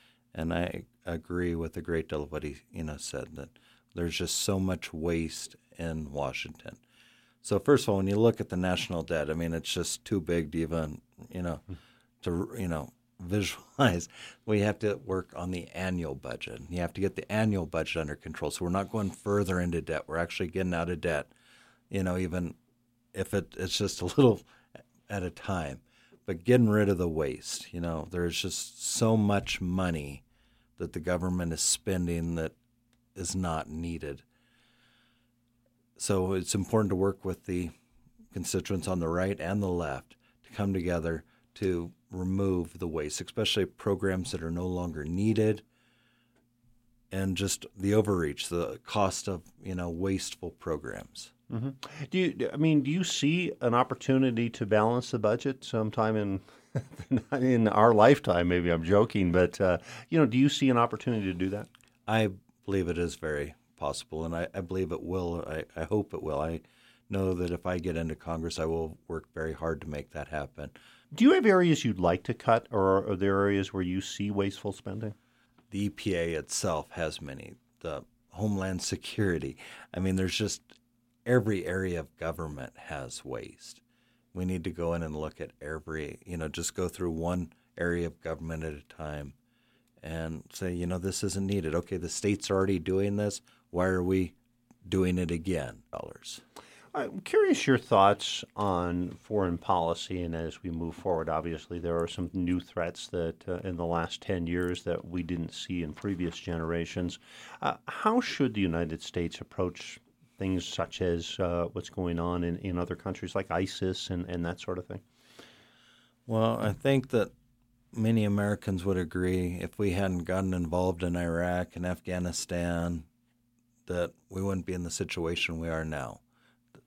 and I agree with a great deal of what he you know said that there's just so much waste in Washington. So first of all, when you look at the national debt, I mean, it's just too big to even you know to you know visualize, we have to work on the annual budget. You have to get the annual budget under control. So we're not going further into debt. We're actually getting out of debt, you know, even if it, it's just a little at a time. But getting rid of the waste, you know, there's just so much money that the government is spending that is not needed. So it's important to work with the constituents on the right and the left to come together to remove the waste, especially programs that are no longer needed, and just the overreach, the cost of you know wasteful programs. Mm-hmm. Do you? I mean, do you see an opportunity to balance the budget sometime in? in our lifetime, maybe I'm joking, but uh, you know, do you see an opportunity to do that? I believe it is very possible, and I, I believe it will. I, I hope it will. I know that if I get into Congress, I will work very hard to make that happen. Do you have areas you'd like to cut, or are there areas where you see wasteful spending? The EPA itself has many. The Homeland Security. I mean, there's just every area of government has waste. We need to go in and look at every, you know, just go through one area of government at a time and say, you know, this isn't needed. Okay, the state's already doing this. Why are we doing it again? Dollars. I'm curious your thoughts on foreign policy, and as we move forward, obviously there are some new threats that uh, in the last ten years that we didn't see in previous generations. Uh, how should the United States approach things such as uh, what's going on in, in other countries like ISIS and, and that sort of thing? Well, I think that many Americans would agree if we hadn't gotten involved in Iraq and Afghanistan, that we wouldn't be in the situation we are now